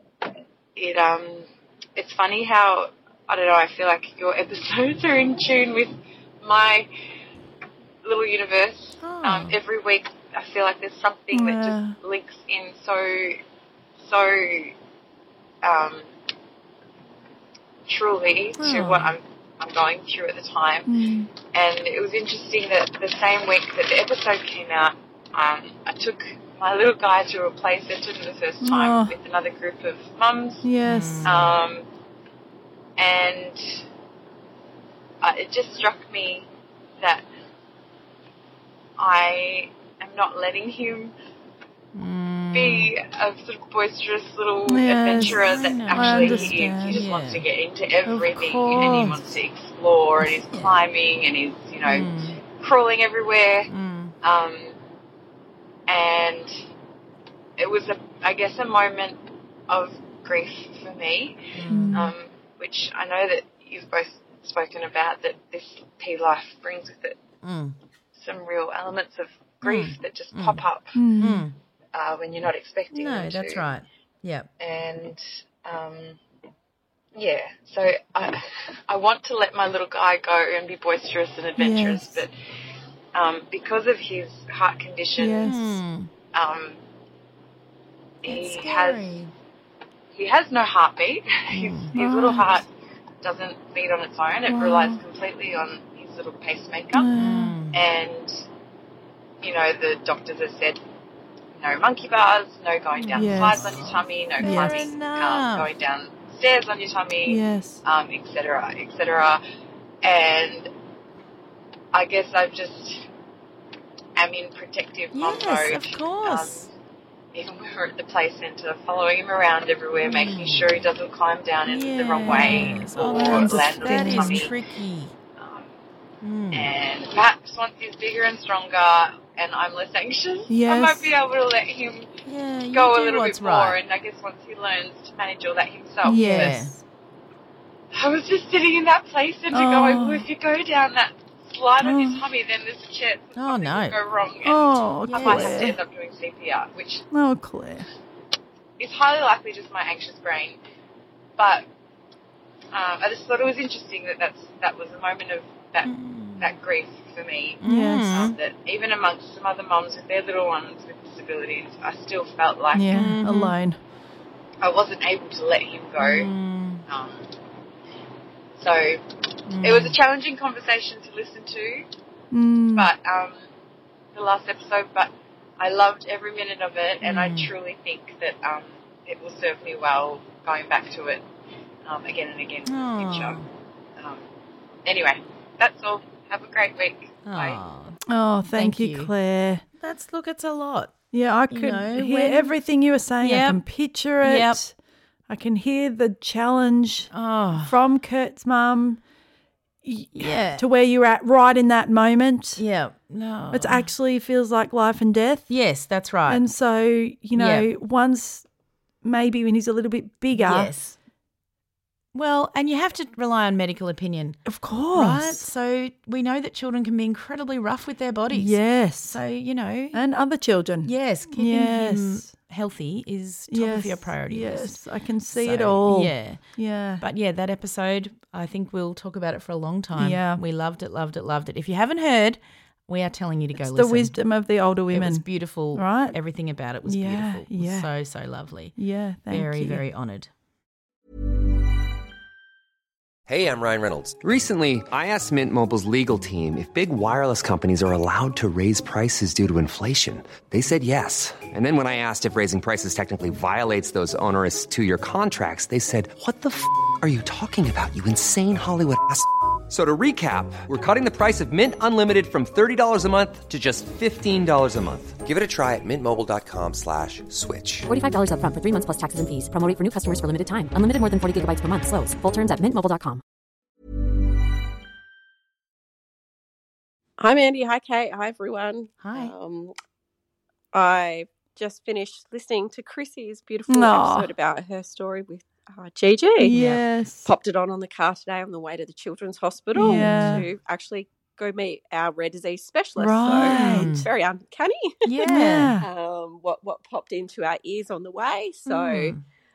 Mm. It um, it's funny how I don't know. I feel like your episodes are in tune with my little universe. Oh. Um, every week, I feel like there's something Yeah. that just links in so so um, truly to Hmm. Oh. what I'm I'm going through at the time. Hmm. Mm. And it was interesting that the same week that the episode came out, um, I took my little guy to a play session for the first time Oh. with another group of mums. Yes. Um, and uh, it just struck me that I am not letting him Mm. be a sort of boisterous little Yes, adventurer I that know. I actually he is. He understand, just wants yeah. to get into everything and he course. wants to explore and he's Yeah. climbing and he's, you know, Mm. crawling everywhere. Mm. Um, and it was, a, I guess, a moment of grief for me Mm. um, which I know that you've both spoken about that this P life brings with it Mm. some real elements of grief that just pop up Mm. Mm. uh, when you're not expecting no them that's to. right yeah And um, yeah, so I I want to let my little guy go and be boisterous and adventurous, Yes. but um, because of his heart condition, Yes. Mm. um, It's he has scary. he has no heartbeat. his, Hmm. his little heart doesn't beat on its own. It relies completely on his little pacemaker. Hmm. Mm. And you know, the doctors have said no monkey bars, no going down Yes. slides on your tummy, no Fair climbing, enough. um, going down stairs on your tummy, Yes. um, et cetera, et cetera. And I guess I've just am in protective mom mode. yes of course Um, even when we were at the play centre, following him around everywhere, making sure he doesn't climb down in the wrong way Hmm. Yes. or Oh, that's- land on that his is tummy. tricky. Um, Mm. and perhaps once he's bigger and stronger and I'm less anxious, I Yes. might be able to let him Yeah, you go a do little what's bit more. right. And I guess once he learns to manage all that Oh, himself. Yes. But I was just sitting in that play centre going, Oh. well, if you go down that slide on Oh. his tummy, then there's a chance that Oh, something no. could go wrong. And Oh, I Yes. might have to Claire. end up doing CPR, which Oh, Claire. it's highly likely just my anxious brain, but Um, I just thought it was interesting that that's, that was a moment of that, that grief for me. Mm. Yes. Um, that even amongst some other mums with their little ones with disabilities, I still felt like Yeah, Mm-hmm. alone. I wasn't able to let him go. Mm. Mm. Um, so it was a challenging conversation to listen to, Mm. but um, the last episode, but I loved every minute of it, and I truly think that um, it will serve me well going back to it um, again and again in the future. Um, anyway, that's all. Have a great week. Bye. Aw. Oh, thank, Thank you, you. Claire. That's look, it's a lot. Yeah, I could know, hear when- everything you were saying. I Yep. can picture it. Yep. I can hear the challenge Oh, from Kurt's mum yeah. to where you're at right in that moment. Yeah. No. It actually feels like life and death. yes, that's right. And so, you know, Yeah. once maybe when he's a little bit bigger, yes. Well, and you have to rely on medical opinion, of right? course. So we know that children can be incredibly rough with their bodies. Yes. So you know, and other children. yes, keeping him Yes. healthy is top of your priority Yes. list. I can see it So, all. Yeah. Yeah. But yeah, that episode, I think we'll talk about it for a long time. Yeah. We loved it, loved it, loved it. If you haven't heard, we are telling you to go it's listen. the wisdom of the older It was women. beautiful. right? Everything about it was Yeah, beautiful. It was yeah. So, so lovely. Yeah. Thank very, you. very honoured. Hey, I'm Ryan Reynolds. Recently, I asked Mint Mobile's legal team if big wireless companies are allowed to raise prices due to inflation. They said yes. And then when I asked if raising prices technically violates those onerous two year contracts, they said, What the f are you talking about, you insane Hollywood ass? f- So to recap, we're cutting the price of Mint Unlimited from $30 a month to just $15 a month. Give it a try at mintmobile.com slash switch. $45 upfront for three months plus taxes and fees. Promo rate for new customers for limited time. Unlimited more than 40 gigabytes per month. Slows. Full terms at mintmobile.com. Hi, Mandy. Hi, Kate. Hi, everyone. Hi. Um, I just finished listening to Chrissy's beautiful Aw. episode about her story with uh, Gigi. Yes. Popped it on on the car today on the way to the children's hospital Yeah. to actually go meet our rare disease specialist. Right. So it's very uncanny Yeah. um, what, what popped into our ears on the way. So